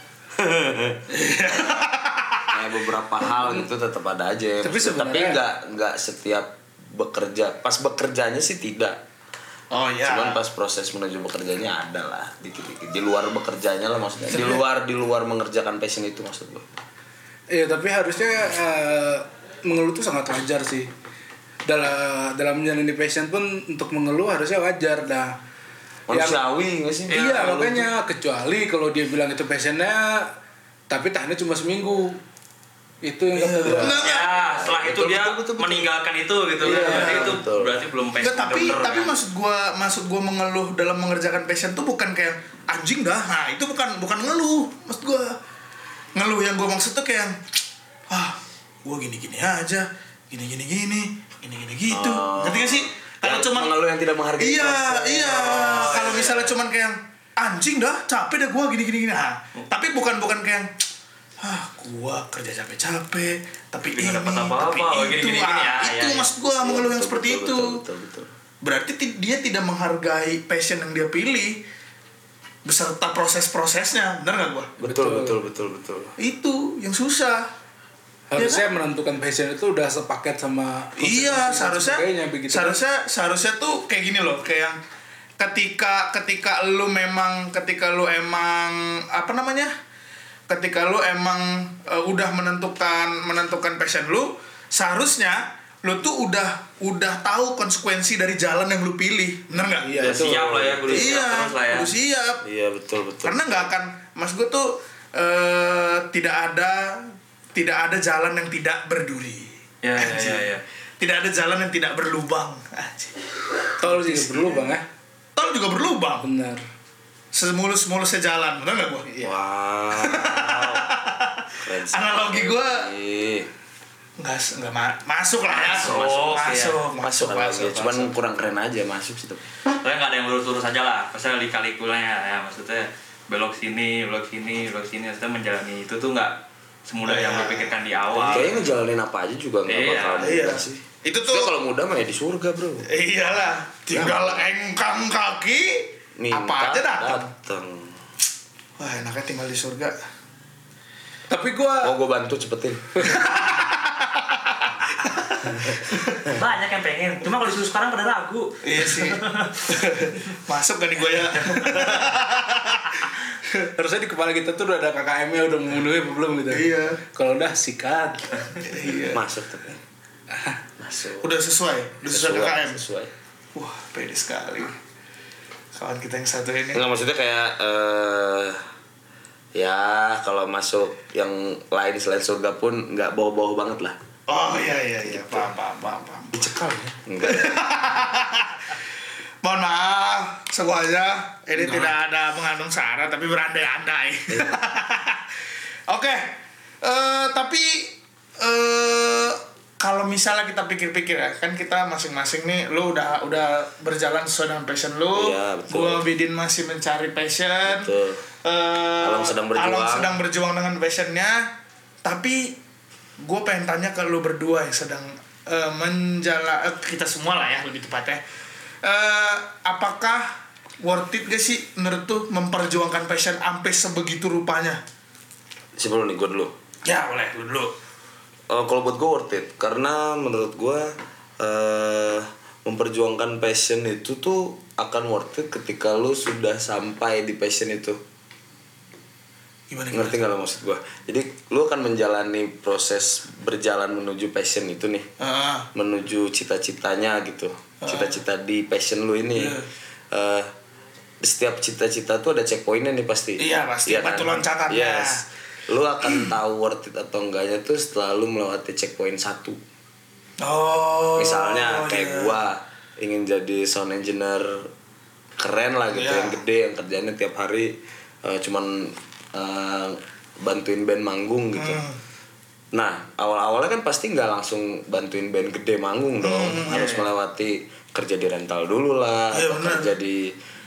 kayak beberapa hal gitu tetap ada aja. Maksudnya, Tapi tapi sebenarnya- nggak nggak setiap bekerja. Pas bekerjanya sih tidak. Oh iya. Cuman pas proses menuju bekerjanya ada lah dikit-dikit. Di luar bekerjanya lah maksudnya. Di luar di luar mengerjakan passion itu maksud gue. Iya tapi harusnya eh, mengeluh itu sangat wajar sih. Dalam dalam menjalani passion pun untuk mengeluh harusnya wajar dah. Yang- Manusiawi nggak sih? iya makanya kecuali kalau dia bilang itu passionnya tapi tahannya cuma seminggu itu yang kata gua. Nah, ya setelah itu Betul, dia betul, betul, betul. meninggalkan itu gitu Iya, berarti itu betul. berarti belum Enggak, passion tapi bener, tapi ya. kan? maksud gua maksud gua mengeluh dalam mengerjakan passion tuh bukan kayak anjing dah. Nah, itu bukan bukan ngeluh. Maksud gua ngeluh yang gua maksud tuh kayak ah, gua gini-gini aja, gini-gini gini, gini-gini gitu. Oh. Ngerti gak sih? Kalau Yang cuma mengeluh yang tidak menghargai Iya, proses. iya. Oh, Kalau iya. misalnya cuman kayak anjing dah, capek dah gua gini-gini gini. Nah, Hmm. tapi bukan bukan kayak ah gua kerja capek-capek tapi Tapi ini nggak dapat tapi apa-apa, oh, itu ah, gini-gini gini, ya, itu ya, ya. maksud gua Iya, mengeluh yang Betul, seperti betul, itu Betul, betul, betul. berarti ti- dia tidak menghargai passion yang dia pilih beserta proses-prosesnya benar nggak gua Betul, betul, betul, betul. itu yang susah harusnya menentukan passion itu udah sepaket sama iya konsep-konsep seharusnya sebagainya, begitu kan. seharusnya seharusnya tuh kayak gini loh kayak yang ketika ketika lu memang ketika lu emang apa namanya ketika lu emang eh, udah menentukan menentukan passion lu seharusnya lu tuh udah udah tahu konsekuensi dari jalan yang lu pilih bener nggak iya Udah itu siap lah ya kudu siap iya terus lah ya lu siap Iya, betul, betul. karena nggak akan mas gue tuh eh, tidak ada tidak ada jalan yang tidak berduri ya ya Anjing. ya, ya. tidak ada jalan yang tidak berlubang Anjing. tol Iya. juga perlu bang ya tol juga berlubang benar semulus mulusnya jalan benar nggak gue Hmm. iya Wow. Keren sekali. analogi gue Ih, nggak s- nggak ma- masuk lah ya Masuk, masuk masuk iya. masuk masuk, analogi. masuk, ya? Cuman kurang keren aja masuk sih tapi. Soalnya nggak ada yang lurus-lurus aja lah. Pasti di kalikulanya ya maksudnya belok sini, belok sini, belok sini. Maksudnya menjalani itu tuh nggak semudah yang Iya. lo pikirkan di awal. Kayaknya ngejalanin apa aja juga nggak Iya, bakal mudah iya. sih. Itu tuh- Maksudnya kalau mudah mah ya di surga bro. iyalah tinggal engkang kaki apa aja datang datang. wah enaknya tinggal di surga tapi gua Oh. Mau gue Oh, bantu cepetin. Banyak yang pengen. Cuma kalau disuruh sekarang pada ragu. iya sih masuk gak nih gue ya harusnya di kepala kita tuh udah ada KKM nya udah memenuhi apa belum gitu Iya. kalau udah sikat iya Masuk tapi. Masuk. Udah sesuai, udah sesuai, KKM. Sesuai. Wah, pede sekali. Kawan kita yang satu ini. Enggak maksudnya kayak eh ya kalau masuk yang lain selain surga pun nggak bau-bau banget lah Oh iya iya iya paham paham paham paham. Dicekal ya. enggak Mohon maaf semuanya ini tidak ada mengandung sara tapi berandai-andai. Iya. Oke. Eh, tapi eh kalau misalnya kita pikir-pikir ya, kan kita masing-masing nih lu udah udah berjalan sesuai dengan passion lu. Iya, betul. Gua Bidin masih mencari passion. Betul. Eh, Along sedang berjuang. Along sedang berjuang dengan passionnya. Tapi gue pengen tanya ke lu berdua yang sedang eh, menjala eh, kita semua lah ya lebih tepatnya. Eh, apakah worth it gak sih menurut tuh memperjuangkan passion sampai sebegitu rupanya? sebelum nih gue dulu Ya boleh lu dulu. Eh, kalau buat gue worth it karena menurut gue eh memperjuangkan passion itu tuh akan worth it ketika lu sudah sampai di passion itu Gimana gimana? ngerti nggak lo maksud gue jadi lu akan menjalani proses berjalan menuju passion itu nih Ah, menuju cita-citanya gitu cita-cita di passion lu ini Iya. Eh, setiap cita-cita tuh ada checkpointnya nih pasti kan? Iya, pasti. Batu ya. loncatannya. yes lu akan tahu worth it atau enggaknya tuh setelah lu melewati checkpoint satu oh. misalnya kayak iya. gua ingin jadi sound engineer keren lah gitu Iya. yang gede yang kerjanya tiap hari eh, cuman eh, bantuin band manggung gitu Hmm. nah awal-awalnya kan pasti nggak langsung bantuin band gede manggung dong harus melewati kerja di rental dulu lah Hmm, Iya, atau benar. kerja di